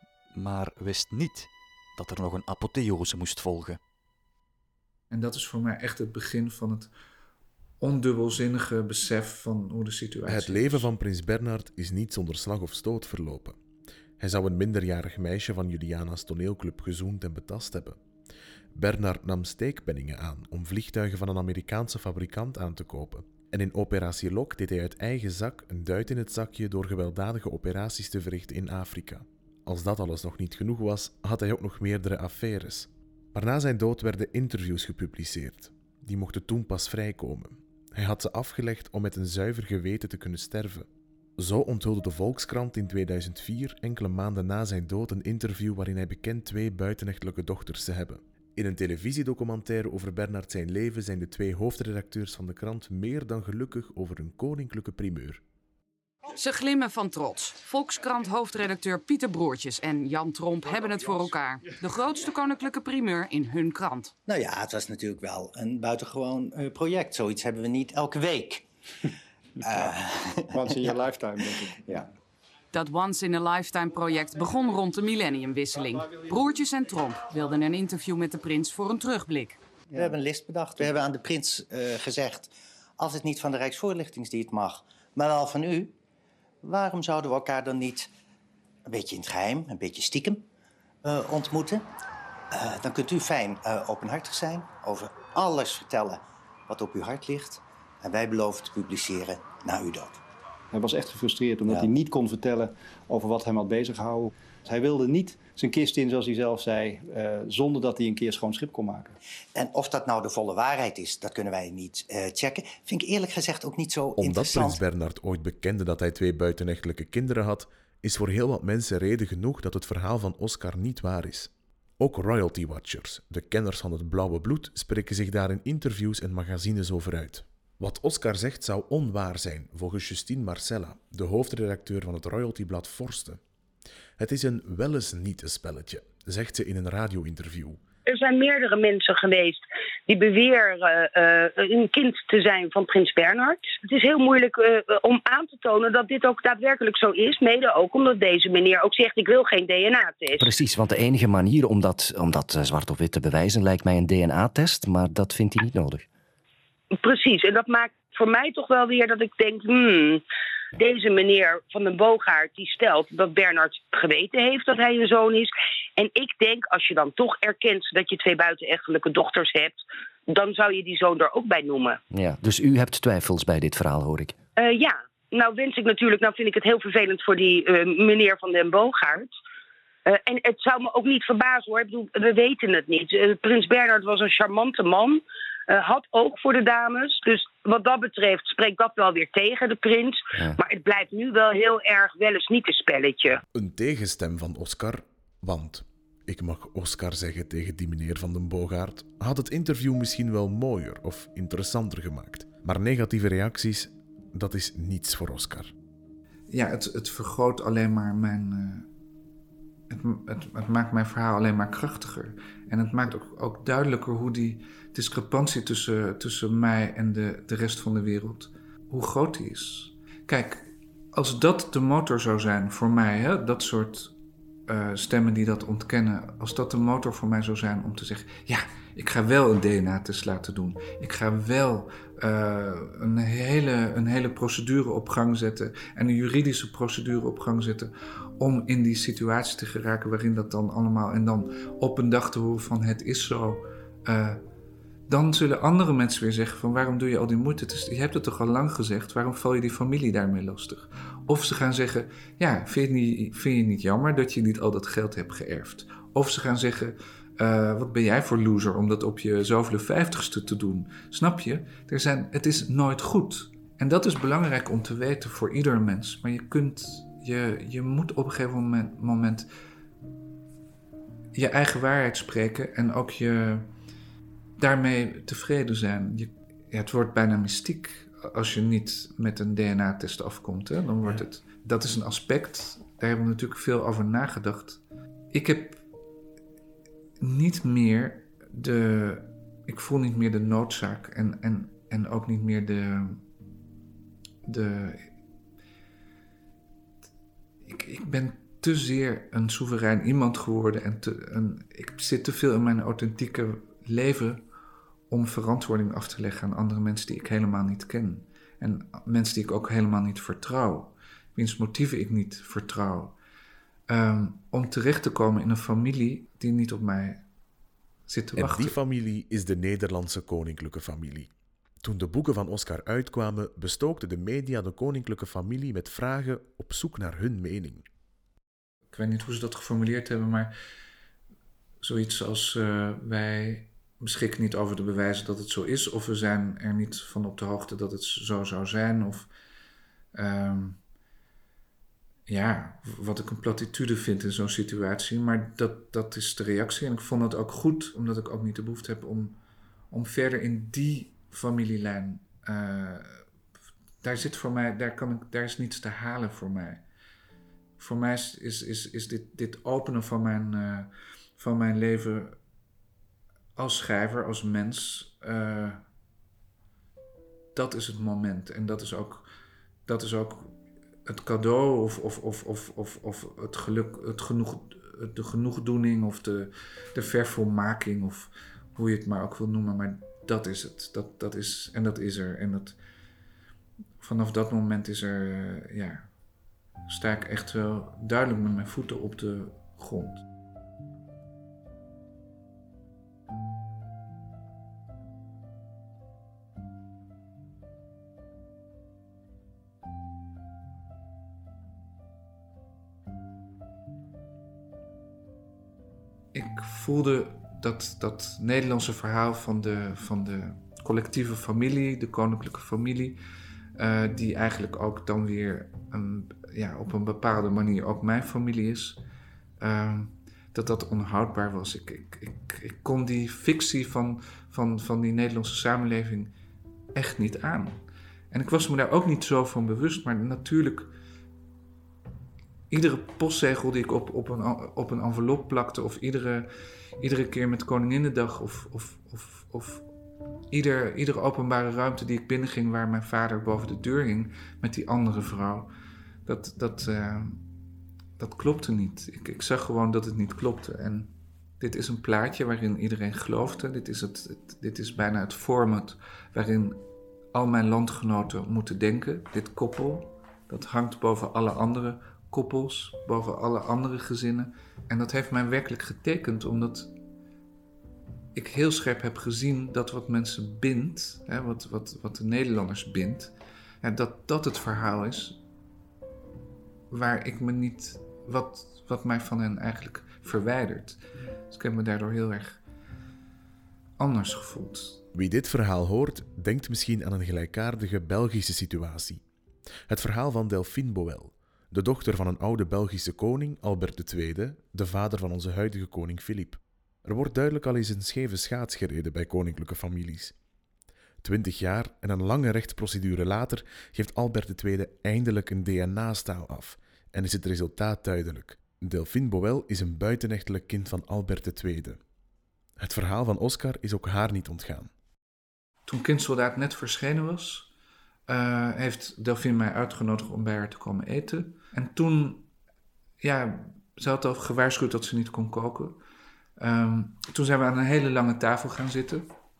maar wist niet dat er nog een apotheose moest volgen. En dat is voor mij echt het begin van het ondubbelzinnige besef van hoe de situatie Het leven van prins Bernard is niet zonder slag of stoot verlopen. Hij zou een minderjarig meisje van Juliana's toneelclub gezoend en betast hebben. Bernard nam steekpenningen aan om vliegtuigen van een Amerikaanse fabrikant aan te kopen. En in Operatie Lok deed hij uit eigen zak een duit in het zakje door gewelddadige operaties te verrichten in Afrika. Als dat alles nog niet genoeg was, had hij ook nog meerdere affaires. Maar na zijn dood werden interviews gepubliceerd. Die mochten toen pas vrijkomen. Hij had ze afgelegd om met een zuiver geweten te kunnen sterven. Zo onthulde de Volkskrant in 2004, enkele maanden na zijn dood, een interview waarin hij bekend twee buitenechtelijke dochters te hebben. In een televisiedocumentaire over Bernard zijn leven zijn de twee hoofdredacteurs van de krant meer dan gelukkig over een koninklijke primeur. Ze glimmen van trots. Volkskrant hoofdredacteur Pieter Broertjes en Jan Tromp hebben het voor elkaar. De grootste koninklijke primeur in hun krant. Nou ja, het was natuurlijk wel een buitengewoon uh, project. Zoiets hebben we niet elke week. uh, Once in your lifetime, denk ik. Ja. Dat Once in a Lifetime project begon rond de millenniumwisseling. Broertjes en Tromp wilden een interview met de prins voor een terugblik. We hebben een list bedacht. We hebben aan de prins uh, gezegd... als het niet van de Rijksvoorlichtingsdienst mag, maar wel van u... waarom zouden we elkaar dan niet een beetje in het geheim, een beetje stiekem uh, ontmoeten? Uh, dan kunt u fijn openhartig zijn, over alles vertellen wat op uw hart ligt... en wij beloven te publiceren na uw dood. Hij was echt gefrustreerd omdat hij niet kon vertellen over wat hem had bezighouden. Hij wilde niet zijn kist in, zoals hij zelf zei, uh, zonder dat hij een keer schoon schip kon maken. En of dat nou de volle waarheid is, dat kunnen wij niet uh, checken. Vind ik eerlijk gezegd ook niet zo Omdat interessant. Omdat prins Bernard ooit bekende dat hij twee buitenechtelijke kinderen had, is voor heel wat mensen reden genoeg dat het verhaal van Oscar niet waar is. Ook royalty watchers, de kenners van het blauwe bloed, spreken zich daar in interviews en magazines over uit. Wat Oscar zegt zou onwaar zijn, volgens Justine Marcella, de hoofdredacteur van het royaltyblad Forsten. Het is een wel eens niet een spelletje, zegt ze in een radio-interview. Er zijn meerdere mensen geweest die beweren uh, een kind te zijn van prins Bernhard. Het is heel moeilijk uh, om aan te tonen dat dit ook daadwerkelijk zo is. Mede ook omdat deze meneer ook zegt: ik wil geen DNA-test. Precies, want de enige manier om dat, om dat zwart op wit te bewijzen lijkt mij een DNA-test, maar dat vindt hij niet nodig. Precies, en dat maakt voor mij toch wel weer dat ik denk: hmm, deze meneer van den Boogaard die stelt dat Bernard geweten heeft dat hij een zoon is. En ik denk, als je dan toch erkent dat je twee buitenechtelijke dochters hebt, dan zou je die zoon er ook bij noemen. Ja, dus u hebt twijfels bij dit verhaal, hoor ik. Uh, ja, nou wens ik natuurlijk, nou vind ik het heel vervelend voor die uh, meneer van den Boogaard. Uh, en het zou me ook niet verbazen hoor. Ik bedoel, we weten het niet. Prins Bernard was een charmante man. Uh, had ook voor de dames. Dus wat dat betreft spreekt dat wel weer tegen de prins. Ja. Maar het blijft nu wel heel erg wel eens niet een spelletje. Een tegenstem van Oscar, want ik mag Oscar zeggen tegen die meneer van den Bogaert, had het interview misschien wel mooier of interessanter gemaakt. Maar negatieve reacties, dat is niets voor Oscar. Ja, het, het vergroot alleen maar mijn. Het, het, het, maakt mijn verhaal alleen maar krachtiger. En het maakt ook, ook duidelijker hoe die discrepantie tussen, tussen mij en de, de rest van de wereld, hoe groot die is. Kijk, als dat de motor zou zijn voor mij, hè, dat soort uh, stemmen die dat ontkennen, als dat de motor voor mij zou zijn om te zeggen: ja, ik ga wel een DNA-test laten doen. Ik ga wel uh, een, hele, een hele procedure op gang zetten en een juridische procedure op gang zetten om in die situatie te geraken waarin dat dan allemaal en dan op een dag te horen van het is zo. Uh, dan zullen andere mensen weer zeggen van waarom doe je al die moeite? Dus je hebt het toch al lang gezegd, waarom val je die familie daarmee lastig? Of ze gaan zeggen, ja, vind je, niet, vind je niet jammer dat je niet al dat geld hebt geërfd? Of ze gaan zeggen, uh, wat ben jij voor loser om dat op je zoveel vijftigste te doen? Snap je? Er zijn, het is nooit goed. En dat is belangrijk om te weten voor ieder mens. Maar je kunt, je, je moet op een gegeven moment, moment je eigen waarheid spreken en ook je daarmee tevreden zijn. Je, ja, het wordt bijna mystiek als je niet met een DNA-test afkomt. Hè? Dan wordt het, dat is een aspect, daar hebben we natuurlijk veel over nagedacht. Ik heb niet meer de. Ik voel niet meer de noodzaak en, en, en ook niet meer de. de ik, ik ben te zeer een soeverein iemand geworden en te, een, ik zit te veel in mijn authentieke leven om verantwoording af te leggen aan andere mensen die ik helemaal niet ken. En mensen die ik ook helemaal niet vertrouw, wiens motieven ik niet vertrouw. Um, om terecht te komen in een familie die niet op mij zit te wachten. En die familie is de Nederlandse koninklijke familie. Toen de boeken van Oscar uitkwamen, bestookte de media de koninklijke familie met vragen op zoek naar hun mening. Ik weet niet hoe ze dat geformuleerd hebben, maar zoiets als uh, wij beschikken niet over de bewijzen dat het zo is, of we zijn er niet van op de hoogte dat het zo zou zijn, of um, ja, wat ik een platitude vind in zo'n situatie, maar dat, dat is de reactie. En ik vond het ook goed, omdat ik ook niet de behoefte heb om, om verder in die familielijn. Uh, daar zit voor mij, daar, kan ik, daar is niets te halen voor mij. Voor mij is, is, is, is dit, dit openen van mijn, uh, van mijn leven als schrijver, als mens, uh, dat is het moment. En dat is ook, dat is ook het cadeau of, of, of, of, of, of het geluk, het genoeg, de genoegdoening of de, de vervolmaking of, hoe je het maar ook wil noemen, maar dat is het. Dat, dat is, en dat is er. En dat, vanaf dat moment is er, eh, ja, sta ik echt wel duidelijk met mijn voeten op de grond. Ik voelde dat, dat Nederlandse verhaal van de, van de collectieve familie, de koninklijke familie, uh, die eigenlijk ook dan weer een, ja, op een bepaalde manier ook mijn familie is, uh, dat dat onhoudbaar was. Ik, ik, ik, ik, kon die fictie van, van, van die Nederlandse samenleving echt niet aan. En ik was me daar ook niet zo van bewust, maar natuurlijk iedere postzegel die ik op, op, een, op een envelop plakte, of iedere, iedere keer met Koninginnedag, of, of, of, of ieder, iedere openbare ruimte die ik binnenging waar mijn vader boven de deur hing met die andere vrouw, dat, dat, uh, dat klopte niet. Ik, ik zag gewoon dat het niet klopte. En dit is een plaatje waarin iedereen geloofde. Dit is, het, dit is bijna het format waarin al mijn landgenoten moeten denken. Dit koppel, dat hangt boven alle andere koppels, boven alle andere gezinnen. En dat heeft mij werkelijk getekend, omdat ik heel scherp heb gezien dat wat mensen bindt, hè, wat, wat, wat de Nederlanders bindt, dat dat het verhaal is waar ik me niet, wat, wat mij van hen eigenlijk verwijdert. Dus ik heb me daardoor heel erg anders gevoeld. Wie dit verhaal hoort, denkt misschien aan een gelijkaardige Belgische situatie. Het verhaal van Delphine Boel, de dochter van een oude Belgische koning, Albert II, de vader van onze huidige koning Filip. Er wordt duidelijk al eens een scheve schaats gereden bij koninklijke families. Twintig jaar en een lange rechtsprocedure later geeft Albert II eindelijk een DNA-staal af en is het resultaat duidelijk. Delphine Boel is een buitenechtelijk kind van Albert II. Het verhaal van Oscar is ook haar niet ontgaan. Toen Kindsoldaat net verschenen was, uh, heeft Delphine mij uitgenodigd om bij haar te komen eten. En toen, ja, ze had al gewaarschuwd dat ze niet kon koken. Um, toen zijn we aan een hele lange tafel gaan zitten.